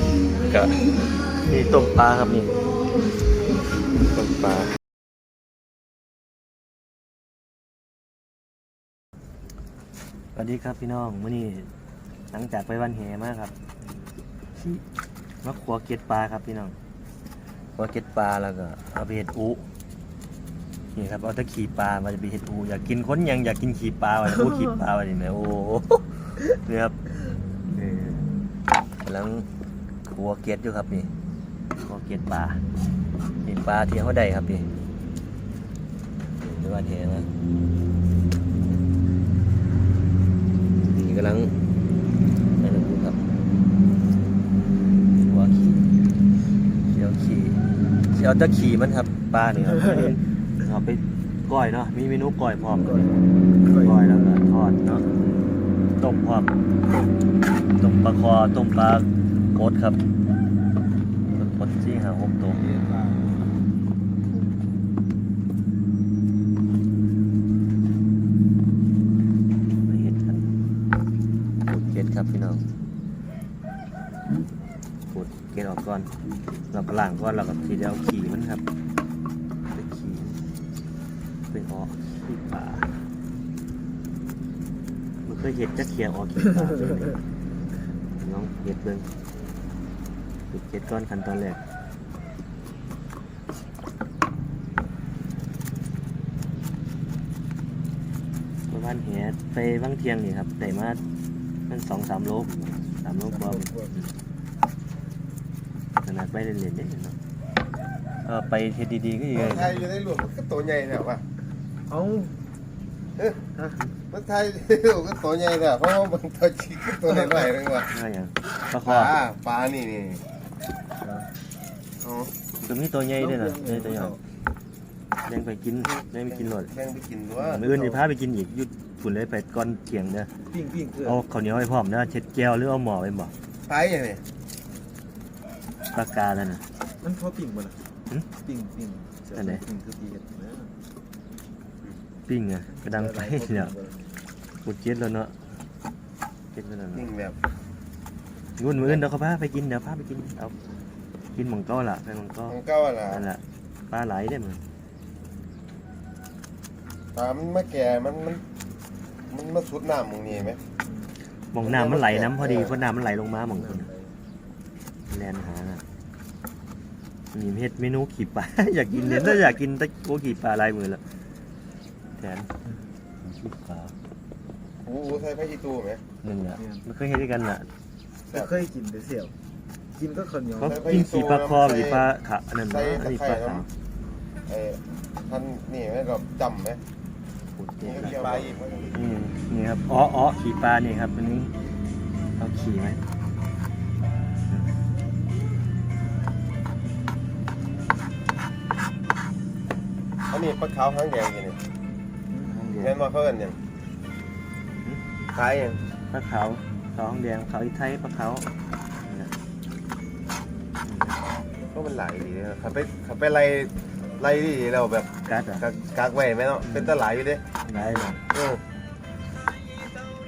ก็นี่ต้มปลาครับนี่ต้มปลาสวัสดีครับพี่น้องมื่อนี้หลังจากไปวันแห่มาครับมาขัวเกล็ดปลาครับพี่น้องขัวเกล็ดปลาแล้วก็เอาไปเห็ดอุ นี่ครับเอาแตะขี่ปลามาจะไปเห็ดอุอยากกินคนยังอยากกินขี่ปลาวันอุขี่ปลาวันนี้ไหมโอ้โหนี่ครับนี่กำลังขัวเกล็ดอยู่ครับนี่ขัวเกล็ดปลานี่ปลาที่เขาได้ครับนี่ดูว่าเทนะนี่กำลังนั่นนะดูครับหัวขี่เสียวขี่เสียวตะขี่มันครับปลาเนี่ยครับอันนี้ เอาไปก้อยเนาะมีเมนูก้อยพร้อมก้อยแล้วก็ทอดเนาะต้มพร้อมต้มปลาคอต้มปลาโคดครับโคดที่หาหกตัวไม่เห็นกันขูดเกล็ดครับพี่น้องขูดเกล็ดออกก่อนเราก็ล้างก่อนเราก็ทีเดียวขี่มันครับไปขี่ ไปออกขี้ป่ามันเคยเห็ดจะเขียออกขีดปลาเลยน้องเห็ดเบิ้งเห็ดเห็ดก้อนขั้นตอนแรกประมาณเห็ดไปบางเทียงนี่ครับแต่มามันสองสามโลสามโลกว่าขนาดไปเล่นๆเนี่ยเนาะเออไปเฮ็ดดีๆก็ยังไงไทยอยู่ในหลวงก็ตัวใหญ่แล้วว่ะ เอามันไทยหลวงก็ตัวใหญ่แล้วเพราะว่ามันตัวชิกตัวน้อยๆนึงว่ะว่าอย่างปลาคปอลาปลานี่นี่อ๋อก็มีตัวใหญ่ด้วยนะนี่ตัวใหญ่ยังไปกินยังไปกินหมดแบ่งไปกินด้วยมื้ออื่นสิพาไปกินอีกอยุดฝุ่นเลยไปก่อนเที่ยงเด้อปิ้งปิ้งเพื่อนเอาข้าวเหนียวให้พร้อมเด้อเช็ดแก้วหรือเอาหม้อไปบ่ไปอย่างนี้ปากกานั่นน่ะมันพอปิ้งบ่ล่ะหึปิ้งปิ้งเสียอันไหนปิ้งคือปีเห็ดนะ ปิ้งอะกระดังไฟเนี่ยปุดเจ็ดแล้วเนาะเจ็ดแล้วเนาะนิ่งแบบงุ่นมื้ออื่นเดี๋ยวเขาพาไปกินเดี๋ยวพาไปกินเอากินหม่องเก้าล่ะไปหม่องเก้าของเก้าอะล่ะนั่นล่ะปลาไหลได้อมั้งปลามันมาแก่มันมันมันมาสุดน้ำมึงนี่ไหมหม่องน้ำมันไหลน้ำพอดีเพราะน้ำมันไหลลงมาหม่องคุณแลนหาน่ะนี่เฮ็ดเมนูขี่ปลาอยากกินเนี่ยถ้าอยากกินตะโกขี่ปลาลายมือละ แทนขี่ปลาโอ้โหใส่ไผ่อีตูไหมหนึ่งอะมันเคยเห็นด้วยกันอะแต่เคยกินแต่เสี่ยว กินก็ข้าวเหนียวเขากินขี่ปลาคอหรือปลาขะอันนั้นนะอันนี้ปลาขาวไอ้ท่านนี่ไหมเราจำไหมโอเคนี่ครับเกี่ยวปลาอีกนี่นี่ครับอ๋ออ๋อขี่ปลานี่ครับอันนี้เอาขี่ไหมอันนี้ปลาขาวหางแดงยังนี่ แม่นมาเขากันยังขายยังปลาขาวขาวหางแดงขาวอีไทยปลาขาวก็มันหลายดีนะขับไปขับไปไล่ไล่ดีเราแบบกัดอะกักกักไว้ไหมเนาะเป็นตะหลายอยู่เด้ได้เลยเออ